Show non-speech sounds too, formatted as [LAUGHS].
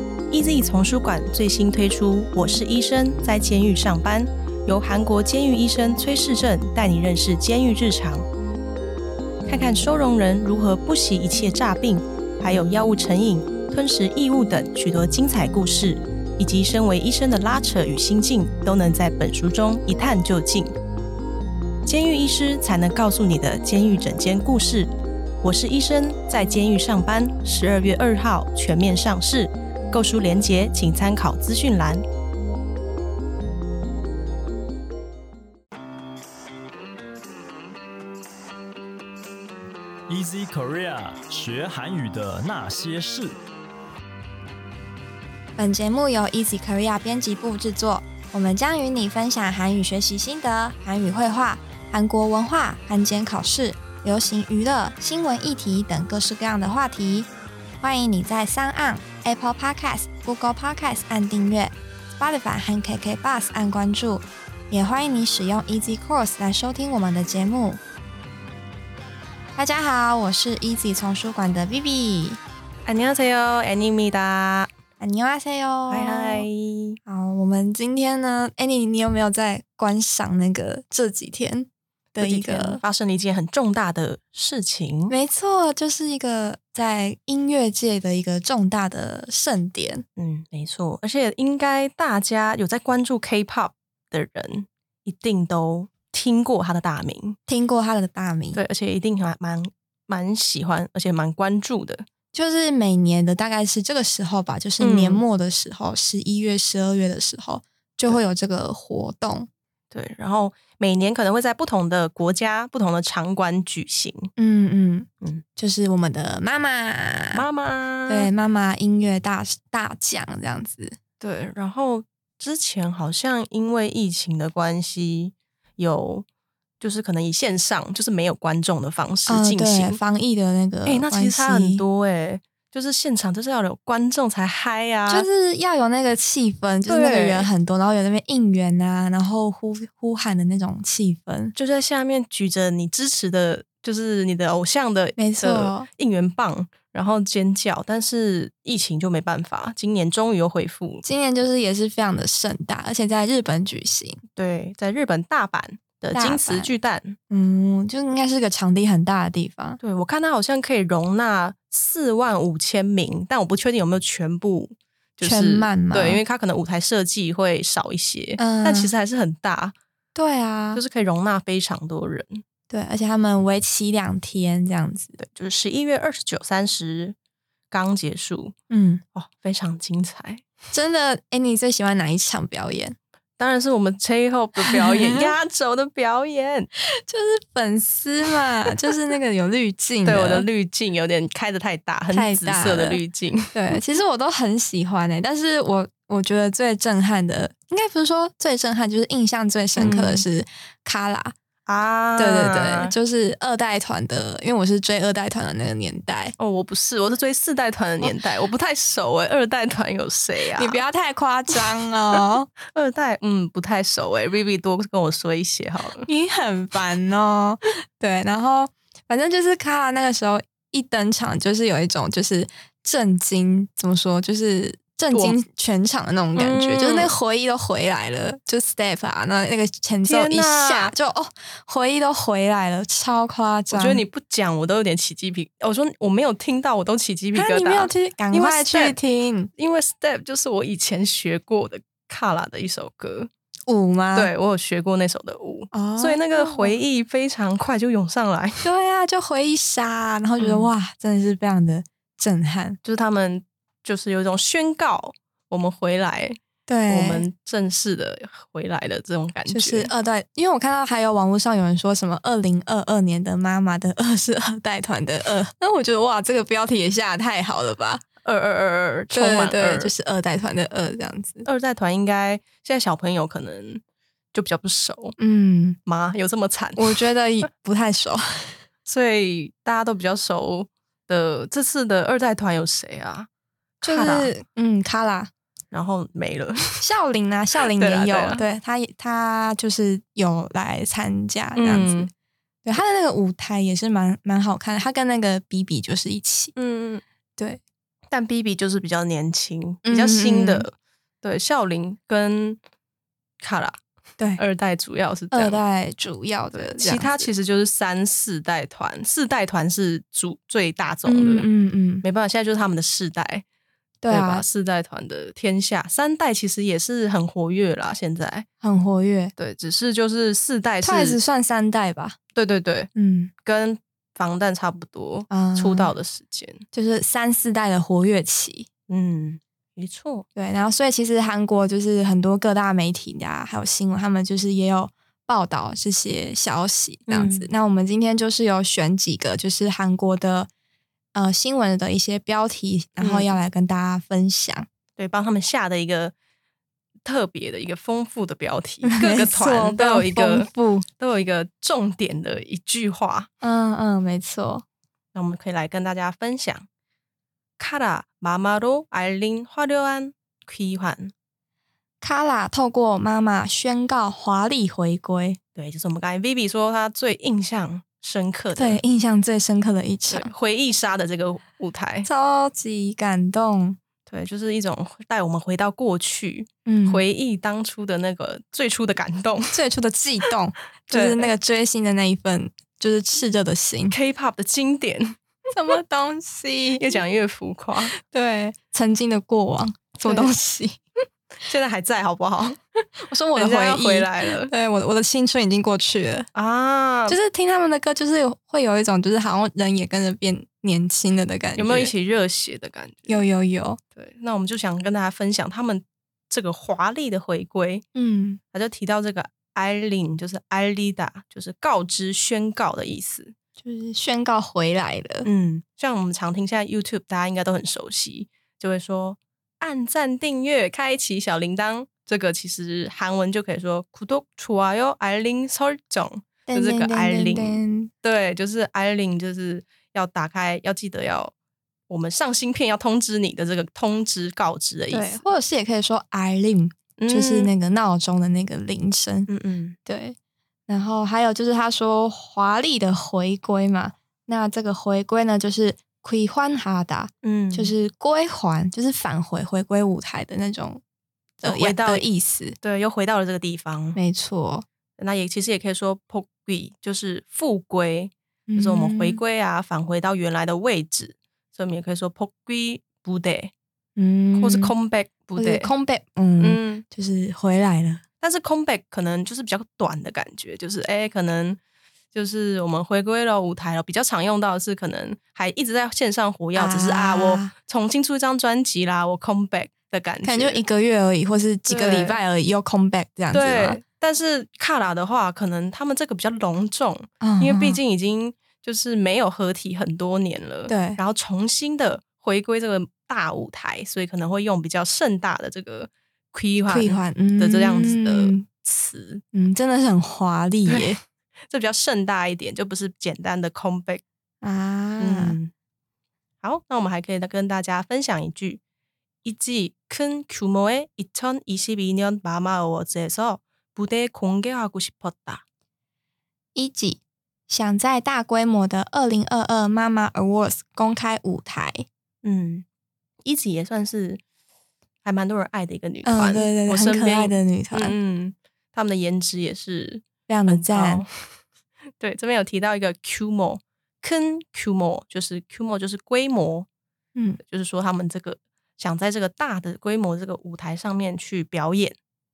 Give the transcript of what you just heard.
？EZ 丛书馆最新推出《我是医生，在监狱上班》，由韩国监狱医生崔世正带你认识监狱日常，看看收容人如何不惜一切诈病，还有药物成瘾、吞食异物等许多精彩故事，以及身为医生的拉扯与心境，都能在本书中一探究竟。监狱医师才能告诉你的监狱整间故事。我是医生，在监狱上班。十二月二号全面上市，购书链接请参考资讯栏。 Easy Korea 学韩语的那些事。本节目由 Easy Korea 编辑部制作，我们将与你分享韩语学习心得、韩语绘画、韩国文化、韩检考试、流行娱乐、新闻议题等各式各样的话题。欢迎你在 s o Apple Podcast、Google Podcast 按订阅，Spotify 和 KK Bus 按关注，也欢迎你使用 Easy Course 来收听我们的节目。大家好，我是 Easy 丛书馆的 Vivi， 안녕하세요，Animida。 안녕하세요，嗨嗨，好，我们今天呢，Annie，你有没有在观赏那个这几天的一这几天个？发生了一件很重大的事情，没错，就是一个在音乐界的一个重大的盛典。嗯，没错，而且应该大家有在关注 K-pop 的人，一定都听过他的大名，听过他的大名，对，而且一定蛮蛮蛮喜欢，而且蛮关注的，就是每年的大概是这个时候吧，就是嗯年末的时候，十一、月、十二月的时候就会有这个活动。对，然后每年可能会在不同的国家、不同的场馆举行。嗯嗯嗯嗯，就是我们的妈妈，妈妈，啊对妈妈音乐大大奖这样子。对，然后之前好像因为疫情的关系，有就是可能以线上就是没有观众的方式呃进对行。防疫的那个哎、那其实差关系很，多哎、就是现场就是要有观众才嗨呀、啊，就是要有那个气氛，就是那个对人很多，然后有那边应援啊，然后呼呼喊的那种气氛。就在下面举着你支持的，就是你的偶像的没错的应援棒，然后尖叫。但是疫情就没办法，今年终于又恢复。今年就是也是非常的盛大，而且在日本举行，对，在日本大阪的大金瓷阪巨蛋，嗯，就应该是个场地很大的地方。对我看它好像可以容纳四万五千名，但我不确定有没有全部。就是、全满吗对，因为它可能舞台设计会少一些，嗯但其实还是很大，对啊，就是可以容纳非常多人。对，而且他们为期两天这样子。对，就是十一月二十九、三十刚结束，嗯，哦，非常精彩。真的，哎，你最喜欢哪一场表演？当然是我们 J Hope 的表 [LAUGHS] 演，压轴的表演。就是粉丝 [LAUGHS] 嘛，就是那个有滤镜，对，我的。滤镜有点开的太大，很太紫大色的了滤镜。对，其实我都很喜欢诶、欸但是我我觉得最震撼的，应该不是说最震撼，就是印象最深刻的嗯是卡拉、啊对对对，就是二代团的，因为我是追二代团的那个年代。哦，我不是，我是追四代团的年代，我不太熟哎、二代团有谁啊？你不要太夸张 [LAUGHS] 哦，二代，嗯，不太熟哎、Vivi 多跟我说一些好了。你很烦哦。对，然后反正就是卡拉那个时候一登场，就是有一种就是震惊，怎么说，就是震惊全场的那种感觉，嗯就是那个回忆都回来了，就 step 啊，那那个前奏天一哪下就哦，回忆都回来了，超夸我张。觉得你不讲，我都有点起鸡皮。哦我说我没有听到，我都起鸡皮啊，疙瘩。你没有听，赶因为快去 step- 听因为 Step 就是我以前学过的卡拉的一首歌，舞吗？，对我有学过那首的舞，啊哦，所以那个回忆非常快就涌上来。对啊，就回忆杀，然后觉得、嗯哇，真的是非常的震撼。就是他们就是有一种宣告我们回来，对，我们正式的回来的这种感觉。就是二代，因为我看到还有网络上有人说什么二零二二年的妈妈的二是二代团的 [LAUGHS] 二，那我觉得哇，这个标题也下得太好了吧？二二二二，充对满对二对，就是二代团的二这样子。二代团应该现在小朋友可能就比较不熟嗯，吗？有这么惨？我觉得不太熟。所以大家都比较熟的这次的二代团有谁啊？就卡拉是嗯，卡拉然后没了。孝琳啊，孝琳对啦也有对啦，对他也他就是有来参加这样子，嗯对，他的那个舞台也是蛮蛮好看的，他跟那个 B B 就是一起，嗯，对，但 B B 就是比较年轻，嗯比较新的，对，孝琳跟卡拉对，二代主要是这二样。代主要对的，，其他其实实就是三四代团，四代团是主最大众嗯的，嗯嗯，没办法，现在就是他们的世代，对吧？啊，四代团的天下，三代其实也是很活跃啦，现在很活跃。对，只是就是四代是， Twice 算三代吧，对对对，嗯跟防弹差不多、啊出道的时间，就是三四代的活跃期。嗯，没错，对，然后所以其实韩国就是很多各大媒体呀、还有新闻，他们就是也有报道这些消息这样子。嗯那我们今天就是有选几个就是韩国的呃新闻的一些标题，然后嗯要来跟大家分享。对，帮他们下的一个特别的一个丰富的标题，各 [LAUGHS] 没个错团都有一个非常丰富都有一个重点的一句话，嗯嗯，没错。那我们可以来跟大家分享。카라마마로알린화려한귀환，卡拉透过妈妈宣告华丽回归，对，就是我们刚才 Vivi 说她最印象深刻的，对，印象最深刻的一场对，回忆杀的这个舞台，超级感动。对，就是一种带我们回到过去，嗯，回忆当初的那个最初的感动。最初的悸 [LAUGHS] 动，就对。是那个追星的那一份，就是炽热的心 K-pop 的经典， [LAUGHS] 什么东西？越讲越浮夸， [LAUGHS] 对曾经的过往，什么对东西？现在还在好不好？ [LAUGHS] 我说 [LAUGHS] 我的人家要回忆回，来 [LAUGHS] 了对我的我的青春已经过去了。啊！嗯就是听他们的歌，就是有会有一种，就是好像人也跟着变年轻了的感觉。有没有一？起热血的感觉？有有有，对，那我们就想跟大家分享他们这个华丽的回归。嗯他就提到这个 Eileen，就是 Eilida，就是告知、宣告的意思。就是宣告回来了。嗯，像我们常听现在 YouTube，大家应该都很熟悉，就会说按赞、订阅、开启小铃铛。这个其实韩文就可以说 구독、좋아요、알림 설정。就这个噔噔噔噔 Eileen 对，就是 Eileen，就是要打开，要记得要我们上新片要通知你的这个通知、告知的意对，思。或者是也可以说 Eileen，就是那个闹钟的那个铃声。嗯嗯对，然后还有就是他说华丽的回归嘛，那这个回归呢，就是归还哈达，嗯，就是归还，就是返回回归舞台的那种的哦回到嗯的意思。对，又回到了这个地方。没错，那也其实也可以说 “pogui”，就是复归，就是我们嗯回归啊，返回到原来的位置，所以我们也可以说 “pogui 不得”嗯，嗯或是 “come back 不或是得”。空白，嗯，嗯，就是回来了。但是 “come back” 可能就是比较短的感觉，就是哎、可能就是我们回归了舞台了。比较常用到的是，可能还一直在线上活跃，只是啊，我啊重新出一张专辑啦，我 “come back” 的感觉，可能就一个月而已，或是几个对礼拜而已，又空白这样子嘛对。但是卡拉的话，可能他们这个比较隆重，嗯因为毕竟已经就是没有合体很多年了，对然后重新的回归这个大舞台，所以可能会用比较盛大的这个“亏还退还嗯的这样子的词，嗯，真的是很华丽耶这比较盛大一点，就不是简单的 “come back”。啊！嗯，好，那我们还可以跟大家分享一句：이지큰규모의2022년마마어워즈에서무대공개하고싶었다。一级想在大规模的二零二二妈妈 Awards 公开舞台。嗯，一子也算是还蛮多人爱的一个女团，嗯，对对对，我很身可爱边的女团，嗯，她们的颜值也是非常的很赞高。 [LAUGHS] 对，这边有提到一个 QMO，坑 QMO 就是 QMO 就是规模，嗯，就是说他们这个想在这个大的规模这个舞台上面去表演，